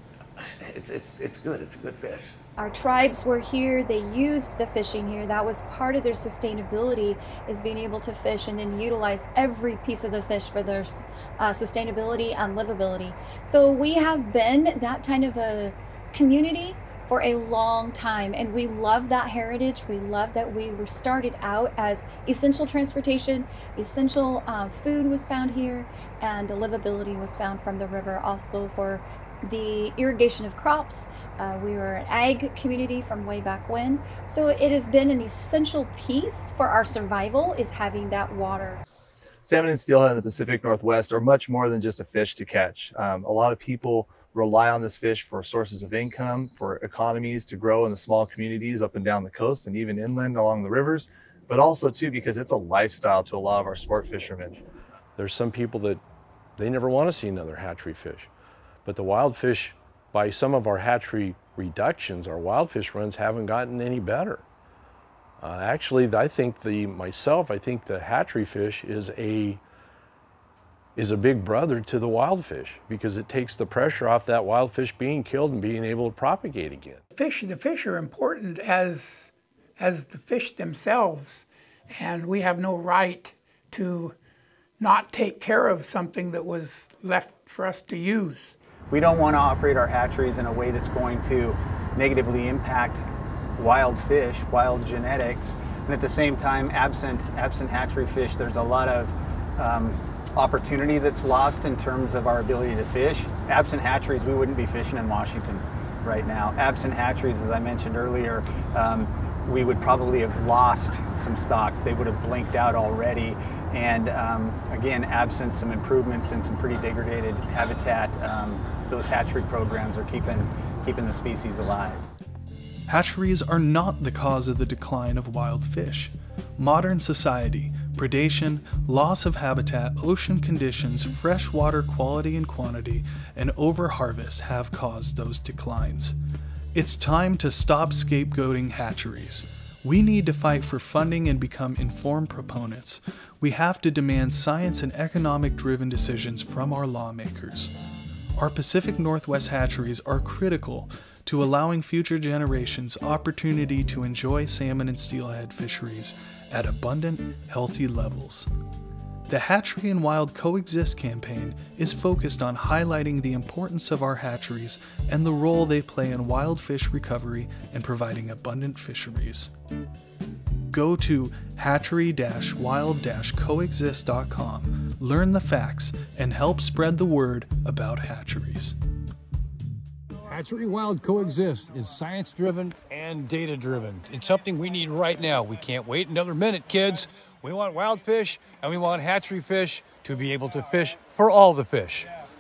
it's it's it's good. It's a good fish. Our tribes were here, they used the fishing here. That was part of their sustainability is being able to fish and then utilize every piece of the fish for their uh, sustainability and livability. So we have been that kind of a community for a long time and we love that heritage we love that we were started out as essential transportation essential uh, food was found here and the livability was found from the river also for the irrigation of crops. Uh, we were an ag community from way back when. So it has been an essential piece for our survival is having that water. Salmon and steelhead in the Pacific Northwest are much more than just a fish to catch. Um, a lot of people rely on this fish for sources of income, for economies to grow in the small communities up and down the coast and even inland along the rivers, but also too because it's a lifestyle to a lot of our sport fishermen. There's some people that they never want to see another hatchery fish. But the wild fish, by some of our hatchery reductions, our wild fish runs haven't gotten any better. Uh, actually, I think the myself, I think the hatchery fish is a is a big brother to the wild fish because it takes the pressure off that wild fish being killed and being able to propagate again. Fish, the fish are important as as the fish themselves, and we have no right to not take care of something that was left for us to use. We don't want to operate our hatcheries in a way that's going to negatively impact wild fish, wild genetics, and at the same time, absent absent hatchery fish, there's a lot of um, opportunity that's lost in terms of our ability to fish. Absent hatcheries, we wouldn't be fishing in Washington right now. Absent hatcheries, as I mentioned earlier, um, we would probably have lost some stocks. They would have blinked out already. And um, again, absent some improvements in some pretty degraded habitat, um, those hatchery programs are keeping, keeping the species alive. Hatcheries are not the cause of the decline of wild fish. Modern society, predation, loss of habitat, ocean conditions, freshwater quality and quantity, and overharvest have caused those declines. It's time to stop scapegoating hatcheries. We need to fight for funding and become informed proponents. We have to demand science and economic driven decisions from our lawmakers. Our Pacific Northwest hatcheries are critical to allowing future generations opportunity to enjoy salmon and steelhead fisheries at abundant, healthy levels. The Hatchery and Wild Coexist campaign is focused on highlighting the importance of our hatcheries and the role they play in wild fish recovery and providing abundant fisheries. Go to hatchery-wild-coexist.com, learn the facts, and help spread the word about hatcheries. Hatchery Wild Coexist is science driven and data driven. It's something we need right now. We can't wait another minute, kids. We want wild fish and we want hatchery fish to be able to fish for all the fish.